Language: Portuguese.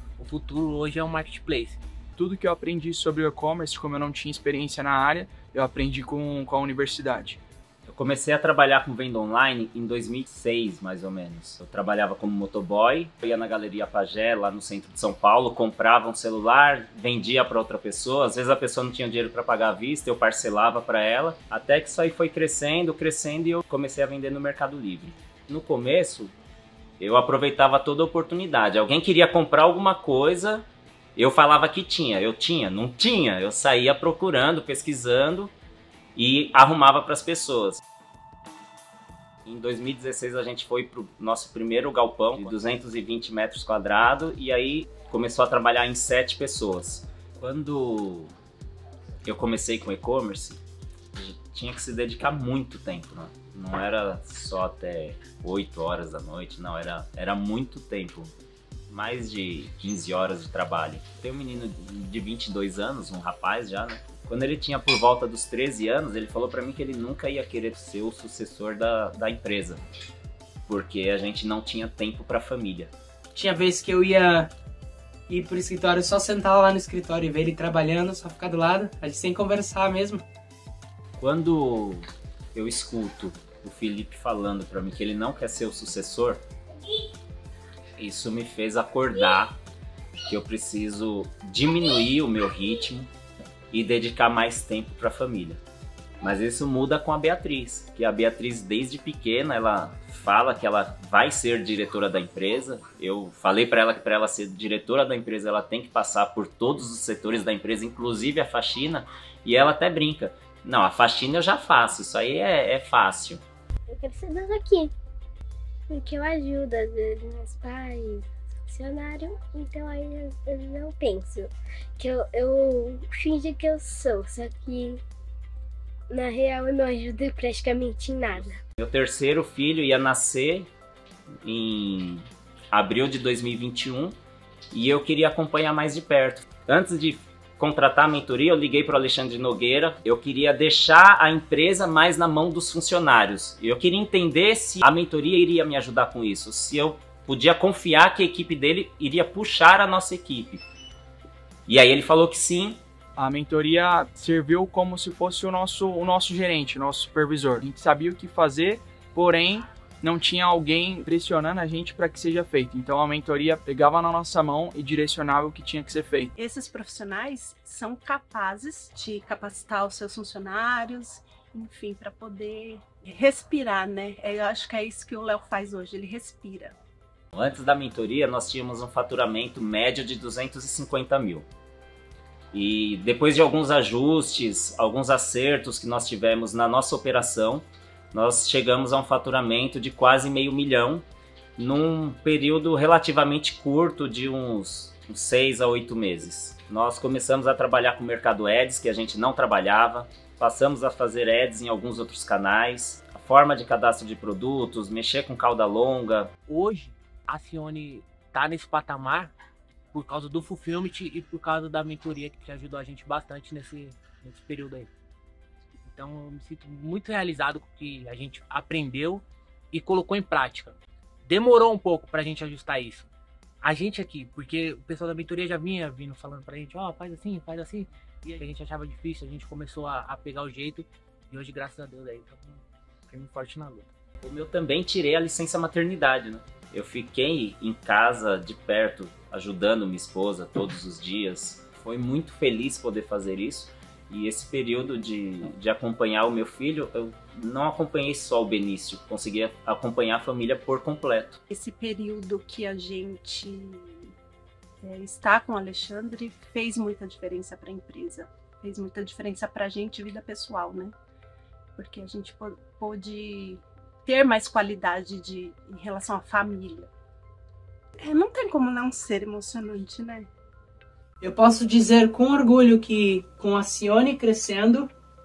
O futuro hoje é o marketplace. Tudo que eu aprendi sobre e-commerce, como eu não tinha experiência na área, eu aprendi com, com a universidade. Comecei a trabalhar com venda online em 2006, mais ou menos. Eu trabalhava como motoboy, ia na Galeria Pagé, lá no centro de São Paulo, comprava um celular, vendia para outra pessoa. Às vezes a pessoa não tinha dinheiro para pagar à vista, eu parcelava para ela. Até que isso aí foi crescendo, crescendo e eu comecei a vender no Mercado Livre. No começo, eu aproveitava toda oportunidade. Alguém queria comprar alguma coisa, eu falava que tinha. Eu tinha, não tinha. Eu saía procurando, pesquisando e arrumava para as pessoas. Em 2016 a gente foi para o nosso primeiro galpão de 220 metros quadrados e aí começou a trabalhar em sete pessoas. Quando eu comecei com e-commerce, tinha que se dedicar muito tempo, né? não era só até 8 horas da noite, não, era, era muito tempo. Mais de 15 horas de trabalho. Tem um menino de 22 anos, um rapaz já, né? Quando ele tinha por volta dos 13 anos, ele falou para mim que ele nunca ia querer ser o sucessor da, da empresa, porque a gente não tinha tempo para família. Tinha vezes que eu ia ir pro escritório, só sentar lá no escritório e ver ele trabalhando, só ficar do lado, a gente sem conversar mesmo. Quando eu escuto o Felipe falando para mim que ele não quer ser o sucessor, isso me fez acordar que eu preciso diminuir o meu ritmo, e dedicar mais tempo para a família. Mas isso muda com a Beatriz, que a Beatriz desde pequena ela fala que ela vai ser diretora da empresa. Eu falei para ela que para ela ser diretora da empresa ela tem que passar por todos os setores da empresa, inclusive a faxina, e ela até brinca. Não, a faxina eu já faço, isso aí é, é fácil. Eu quero ser daqui, porque eu ajudo às vezes meus pais, funcionário, então aí eu, não penso que eu, eu finge que eu sou, só que na real eu não ajudo praticamente em nada. Meu terceiro filho ia nascer em abril de 2021 e eu queria acompanhar mais de perto. Antes de contratar a mentoria, eu liguei para o Alexandre Nogueira. Eu queria deixar a empresa mais na mão dos funcionários. Eu queria entender se a mentoria iria me ajudar com isso, se eu podia confiar que a equipe dele iria puxar a nossa equipe. E aí ele falou que sim. A mentoria serviu como se fosse o nosso, o nosso gerente, o nosso supervisor. A gente sabia o que fazer, porém não tinha alguém pressionando a gente para que seja feito. Então a mentoria pegava na nossa mão e direcionava o que tinha que ser feito. Esses profissionais são capazes de capacitar os seus funcionários, enfim, para poder respirar, né? Eu acho que é isso que o Léo faz hoje, ele respira. Antes da mentoria, nós tínhamos um faturamento médio de 250 mil. E depois de alguns ajustes, alguns acertos que nós tivemos na nossa operação, nós chegamos a um faturamento de quase meio milhão num período relativamente curto de uns, seis a oito meses. Nós começamos a trabalhar com o mercado ads, que a gente não trabalhava, passamos a fazer ads em alguns outros canais, a forma de cadastro de produtos, mexer com cauda longa. Hoje, a Cione tá nesse patamar por causa do Fulfillment e por causa da mentoria que ajudou a gente bastante nesse, nesse período aí. Então eu me sinto muito realizado com o que a gente aprendeu e colocou em prática. Demorou um pouco para a gente ajustar isso. A gente aqui, porque o pessoal da mentoria já vinha vindo falando pra gente, ó, oh, faz assim, faz assim. E a gente achava difícil, a gente começou a, a pegar o jeito. E hoje, graças a Deus, aí, estamos firme forte na luta. Como eu também tirei a licença maternidade, né? Eu fiquei em casa de perto, ajudando minha esposa todos os dias. Foi muito feliz poder fazer isso. E esse período de, de acompanhar o meu filho, eu não acompanhei só o Benício, consegui acompanhar a família por completo. Esse período que a gente é, está com o Alexandre fez muita diferença para a empresa, fez muita diferença para a gente, vida pessoal, né? Porque a gente pôde ter mais qualidade de, em relação à família. É, não tem como não ser emocionante, né? Eu posso dizer com orgulho que com a Cione crescendo,